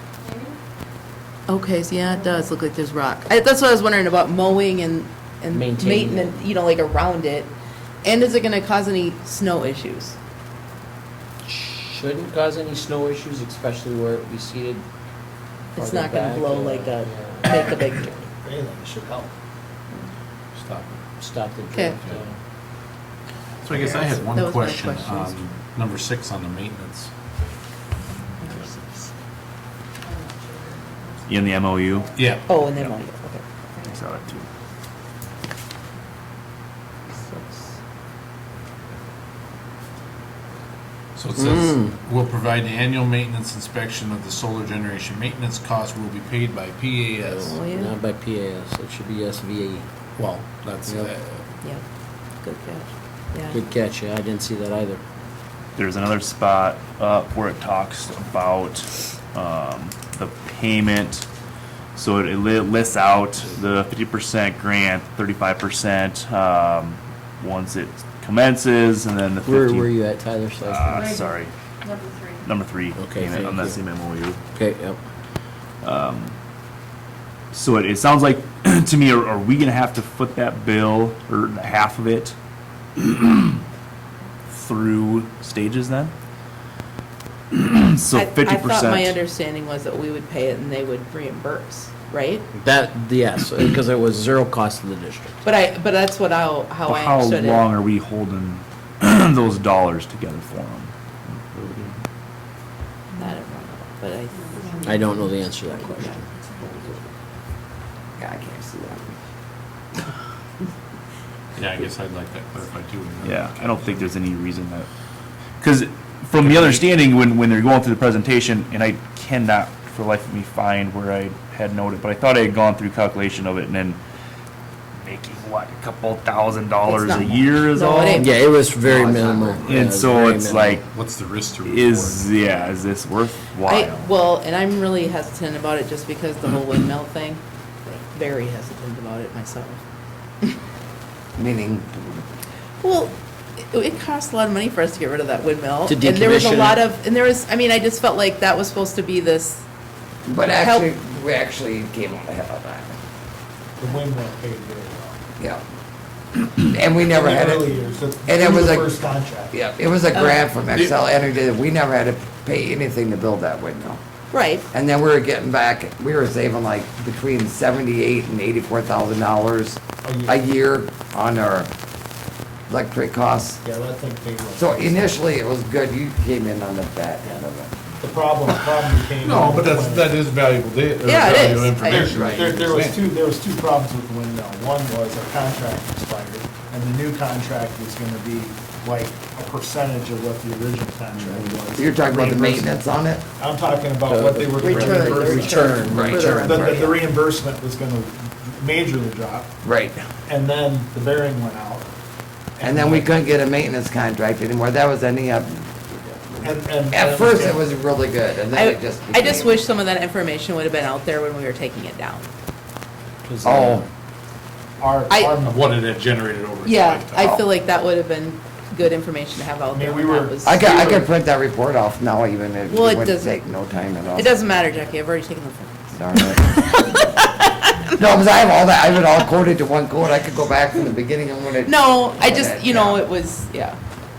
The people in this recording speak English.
doesn't it? Okay, so yeah, it does look like there's rock. I, that's what I was wondering about mowing and, and Maintaining it. maintenance, you know, like around it. And is it gonna cause any snow issues? Shouldn't cause any snow issues, especially where it be seated. It's farther not gonna back, blow yeah, like a, yeah. make a big, Anything should help. Stop it. Stop the Okay. drift. yeah. So I guess I had That one was my question, question. um, number six on the maintenance. In the MOU? Yeah. oh, and then mow, okay. I saw it too. So it says, Mm. will provide annual maintenance inspection of the solar generation. Maintenance costs will be paid by PAS. Oh, yeah. Not by PAS, it should be E. SVA. Well, that's, Yep. uh, Yeah, good catch, yeah. Good catch, yeah, I didn't see that either. There's another spot up where it talks about, um, the payment. So it li- lists out the fifty percent grant, thirty-five percent, um, once it commences, and then the fifty. Where were you at, Tyler? So I- Uh, sorry, Number three. number three. Okay, payment On thank that you. same MOU. Okay, yep. Um, So it, it sounds like, to me, are, are we gonna have to foot that bill, or half of it, through stages then? So I- fifty I thought my percent, understanding was that we would pay it and they would reimburse, right? That, yes, because it was zero cost to the district. But I, but that's what I, how I how understood long it. are we holding those dollars together for them? Not at Roundabout, but I, I don't know the answer to that question. yeah, I can't see that. yeah, I guess I'd like that clarified too. and then- Yeah, I don't think there's any reason that, because from the understanding, when, when they're going through the presentation, and I cannot for the life of me find where I had noted, but I thought I had gone through calculation of it and then making what, a couple thousand dollars not a much. year is No, it all? ain't. Yeah, it was very No, it's not. minimal. Yeah, it And was so very it's minimal. like, What's the risk to reward? is, yeah, is this I, worthwhile? well, and I'm really hesitant about it just because the whole windmill thing, very hesitant about it myself. Meaning, Well, it, it cost a lot of money for us to get rid of that windmill. To And there was decommission a it. lot of, and there was, I mean, I just felt like that was supposed to be this, but Help. actually, we actually came on the hell of that, The windmill paid very well. yeah. And we never had Early it, years, that's- and it through was the like- First contract. yeah, it was a grant from Uh, Excel Energy, that we never had to pay anything to build that windmill. right, And then we were getting back, we were saving like between seventy-eight and eighty-four thousand dollars A a year on our electric costs. Yeah, that thing paid well. So initially, it was good, you came in on the back end of it. The problem, the problem came. No, but that's, that is valuable data, or Yeah, it valuable is. I- information. There, that you there- there was understand. two, there was two problems with the windmill. One was our contract expired, and the new contract was gonna be like a percentage of what the original contract was. You're talking about the Reimbursement. maintenance on it? I'm talking about what they were. gonna Return, reimburse. return, Right. The, return. the- the reimbursement was gonna majorly drop, Right. and then the bearing went out. And then we couldn't get a maintenance contract anymore, that was ending up, And, and. at first, it was really good, and then I, it just became. I just wish some of that information would have been out there when we were taking it down. 'Cause, uh, Oh, Our, I- our Of what it had generated over. its Yeah, lifetime. I feel like that would have been good information to have out I mean, there. we when that were- was- I could, I could print that report off now, even if it Well, it wouldn't doesn't- take no time at all. It doesn't matter, Jackie, I've already taken the phone. Darn it. No, because I have all that, I have it all coded to one code, I could go back from the beginning and when it. No, I when just, it- you know, yeah. it was, yeah.